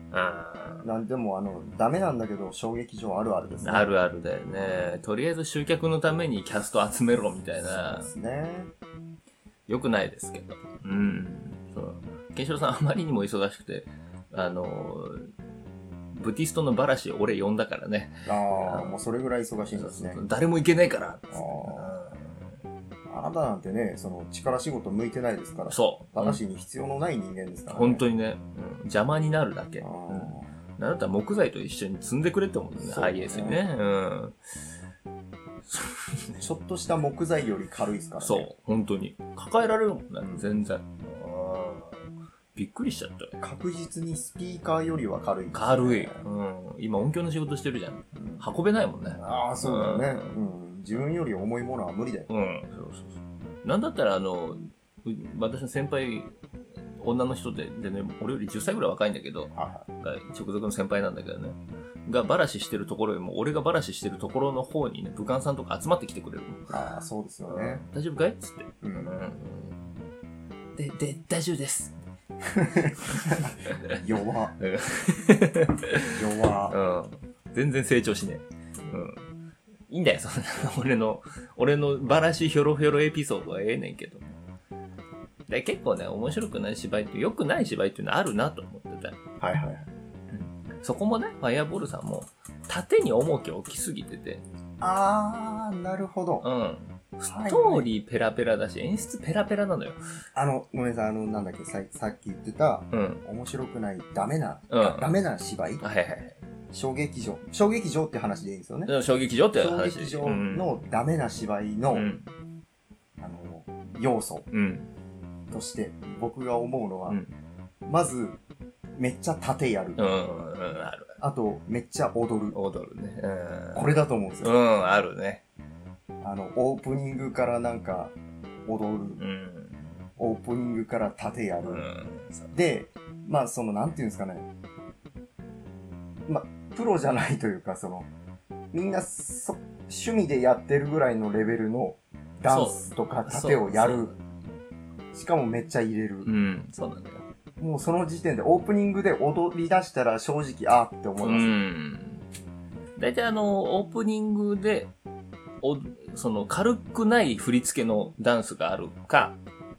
あなんでもあのダメなんだけど衝撃場あるあるですねーあるあるだよねとりあえず集客のためにキャスト集めろみたいなそうですね良くないですけどうんそうケンシロウさんあまりにも忙しくてあのブティストのバラシ俺呼んだからねああもうそれぐらい忙しいんですね誰も行けないからああなたなんてねその力仕事向いてないですからそう話に必要のない人間ですから、ね、本当ににね、うん邪魔になるだけ、うんなんだったら木材と一緒に積んでくれって思うんだよね、そうハねイエースにね。うん。ちょっとした木材より軽いですから、ね、そう、本当に。抱えられるもんね、うん全然。びっくりしちゃったよ。確実にスピーカーよりは軽いですね、軽い。うん。今音響の仕事してるじゃん。うん運べないもんね。ああそうだよね、うん、自分より重いものは無理だようん。そうそうそう。なんだったら、あの、う私の先輩、女の人で、でね、俺より10歳ぐらい若いんだけど、はが直属の先輩なんだけどね、がバラシしてるところよりも、俺がバラシしてるところの方にね、武漢さんとか集まってきてくれるの。いはい。ああ、そうですよね。大丈夫かいっつって。うう。んん。で、で、大丈夫です。弱。うんう弱。ん。全然成長しねえ。うん。いいんだよ、そんな。 俺の、俺のバラシヒョロヒョロエピソードはええねんけど。で結構ね、面白くない芝居って、良くない芝居っていうのはあるなと思ってて。はいはいはい。そこもね、ファイアボールさんも、縦に重きを置きすぎてて、ああ、なるほどう。ん。ストーリーペラペラだし、演出ペラペラなのよ。あの、ごめんなさい、あの、なんだっけ、ささっき言ってた、うん。面白くない、ダメな、うんダメな芝居はいはいはい小劇場。小劇場って話でいいんですよね。うん。衝撃場って小話。劇場のダメな芝居の、うん、うん。あの、要素うん。として、僕が思うのは、うんまず、めっちゃ縦やる。うん。うん。ある。あと、めっちゃ踊る。踊るね。うん。これだと思うんですうよ。ん、あるね。あの、オープニングからなんか、踊る。うん。オープニングから縦やる。うん。そうで、まあ、その、なんていうんですかね。まあ、プロじゃないというか、その、みんな、そ、趣味でやってるぐらいのレベルのダンスとか縦をやる。しかもめっちゃ入れる。うん、そうなんだよ。もうその時点でオープニングで踊り出したら正直、あーって思いうます。ん。大体あの、オープニングで、おその、軽くない振り付けのダンスがあるか、